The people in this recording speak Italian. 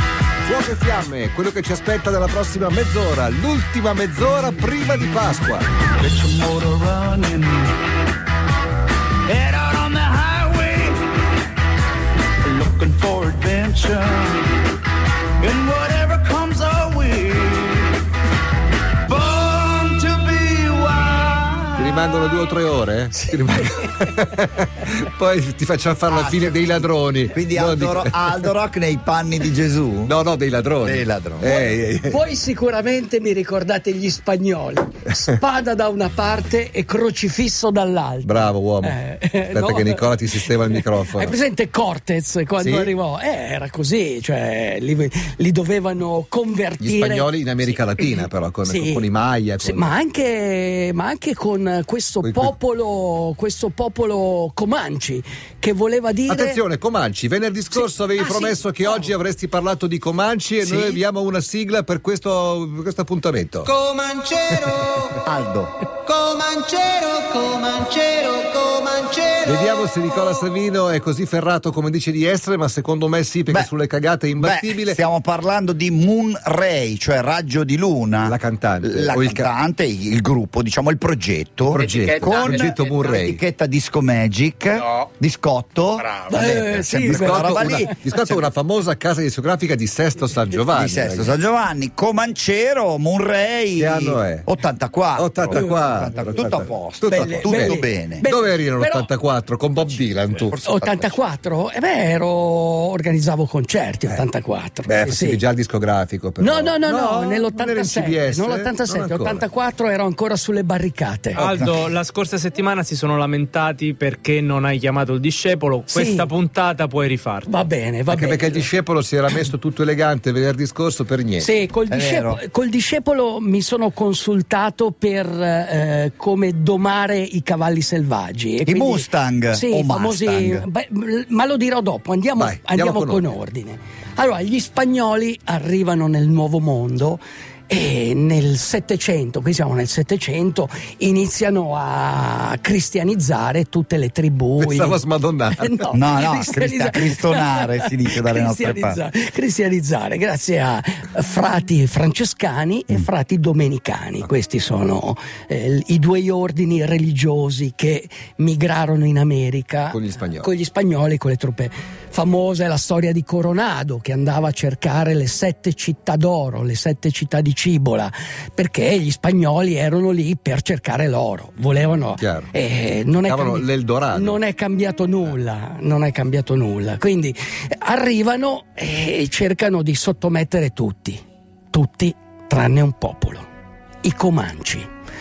Fuoco e fiamme, quello che ci aspetta dalla prossima mezz'ora, l'ultima mezz'ora prima di Pasqua. Get your motor running. Head out on the highway. Looking for adventure. And whatever comes our way. Born to be Ti wild. rimangono due o tre ore? Ti rimangono- Poi ti facciamo fare Ah, la fine dei ladroni. Quindi No, Aldo, di- Ro- Aldo Rock nei panni di Gesù? No, no, dei ladroni. Dei ladroni. Eh, eh, eh. Voi sicuramente mi ricordate gli spagnoli, spada da una parte e crocifisso dall'altra. Bravo uomo. Eh, Aspetta no. Eh, che Nicola ti sistema il microfono. Hai presente Cortez quando Sì. arrivò? Eh, era così, cioè li, li dovevano convertire. Gli spagnoli in America Latina, però, con- con i Maya, con- Sì, ma, anche, ma anche con questo Coi- coi- popolo, questo popolo Comanci che voleva dire. Attenzione, Comanci, venerdì scorso avevi Ah, sì. promesso che Oh. oggi avresti parlato di Comanci e Sì. noi abbiamo una sigla per questo, per questo appuntamento. Comancero, Eh, Aldo, comancero, comancero, comancero. Vediamo se Nicola Savino è così ferrato come dice di essere, ma secondo me sì, perché Beh, sulle cagate è imbattibile. beh, stiamo parlando di Moon Ray, cioè Raggio di Luna. La cantante. La O il ca- cantante, il, gruppo, diciamo il progetto. Progetto, Con progetto Moon Ray. l'etichetta Disco Magic. No. Di Scotto. Bravo. Vabbè, Eh, sì, sempre beh, quella Scotto, roba una, lì. Cioè, di Scotto, una famosa casa discografica di Sesto San Giovanni. di Sesto ragazzi. San Giovanni, Comancero, Munrei. Che anno è? 84. 84. Tutto a posto, Tutto a tutto, posto. Belle- bene. Beh, Dove eri però- nell'84 con Bob Dylan tu? 84? E Eh beh, ero, organizzavo concerti, 84. Beh, Eh, facevi sì. già il discografico però. No, no, no, no, non eri in nell'87, CBS, eh? Non nell'87, ancora. Ah. 84 ero ancora sulle barricate. Aldo, la scorsa settimana si sono lamentati perché non hai chiamato il discepolo. Sì. Questa puntata puoi rifarti. Va bene, va Anche bene. perché il discepolo si era messo tutto elegante venerdì scorso per niente. Sì, col, È discepo- vero. col discepolo mi sono consultato per eh, come domare i cavalli selvaggi. E I quindi- Mustang Sì, o i famosi, Mustang? beh, m- ma lo dirò dopo, andiamo, Vai, andiamo andiamo con con, ordine. Allora, gli spagnoli arrivano nel nuovo mondo e nel Settecento, qui siamo nel Settecento, iniziano a cristianizzare tutte le tribù. Pensavo a i- smadonnare. Eh, no, No, no, cristianizza- cristia- cristonare si dice dalle nostre Cristianizza- Cristianizzare, grazie a frati francescani Mm. e frati domenicani. Questi sono eh, i due ordini religiosi che migrarono in America Con gli spagnoli. con gli spagnoli, con le truppe. Famosa è la storia di Coronado che andava a cercare le sette città d'oro, le sette città di Cibola, perché gli spagnoli erano lì per cercare l'oro, volevano... Chiaro. Eh, non è Cavolo, cambi- l'Eldorado. Non è cambiato nulla, non è cambiato nulla. Quindi eh, arrivano eh, e cercano di sottomettere tutti, tutti tranne un popolo, i Comanci.